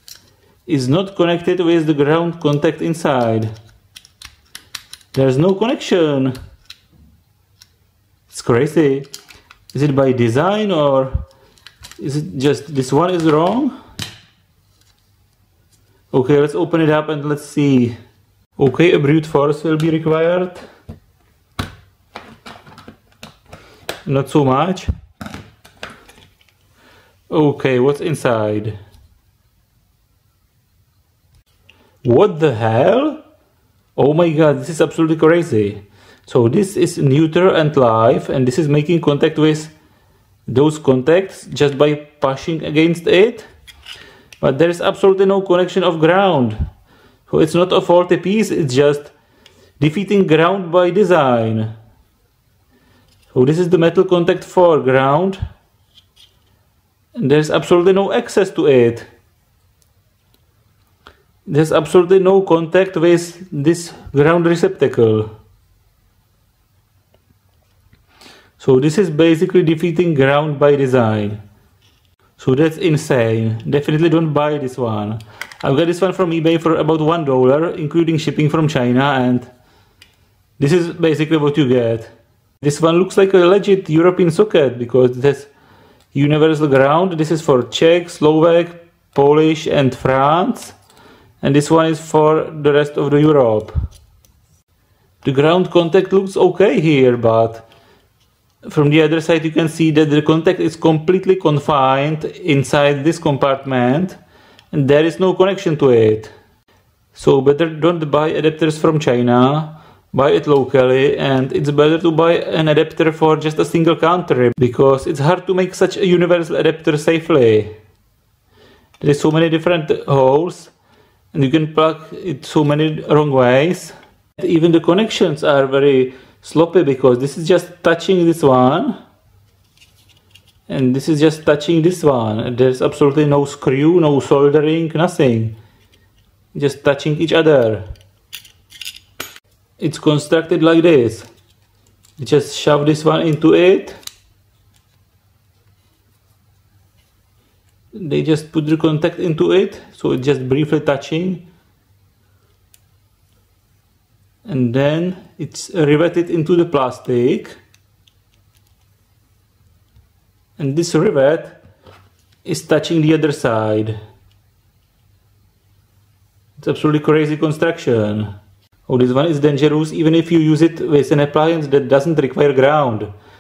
is not connected with the ground contact inside. There's no connection. It's crazy. Is it by design or is it just this one is wrong? Okay, let's open it up and let's see. Okay, a brute force will be required. Not so much. Okay, what's inside? What the hell? Oh my god, this is absolutely crazy. So this is neutral and live and this is making contact with those contacts just by pushing against it. But there is absolutely no connection of ground. So it's not a faulty piece, it's just defeating ground by design. So this is the metal contact for ground. And there's absolutely no access to it. There's absolutely no contact with this ground receptacle. So this is basically defeating ground by design. So that's insane. Definitely don't buy this one. I got this one from eBay for about one dollar, including shipping from China, and this is basically what you get. This one looks like a legit European socket because it has universal ground. This is for Czech, Slovak, Polish, and France, and this one is for the rest of the Europe. The ground contact looks okay here, but from the other side you can see that the contact is completely confined inside this compartment and there is no connection to it. So better don't buy adapters from China, buy it locally and it's better to buy an adapter for just a single country because it's hard to make such a universal adapter safely. There is so many different holes and you can plug it so many wrong ways. Even the connections are very sloppy because this is just touching this one and this is just touching this one. There's absolutely no screw no soldering nothing. Just touching each other. It's constructed like this. You just shove this one into it. They just put the contact into it so it's just briefly touching. And then it's riveted into the plastic and this rivet is touching the other side it's absolutely crazy construction oh this one is dangerous even if you use it with an appliance that doesn't require ground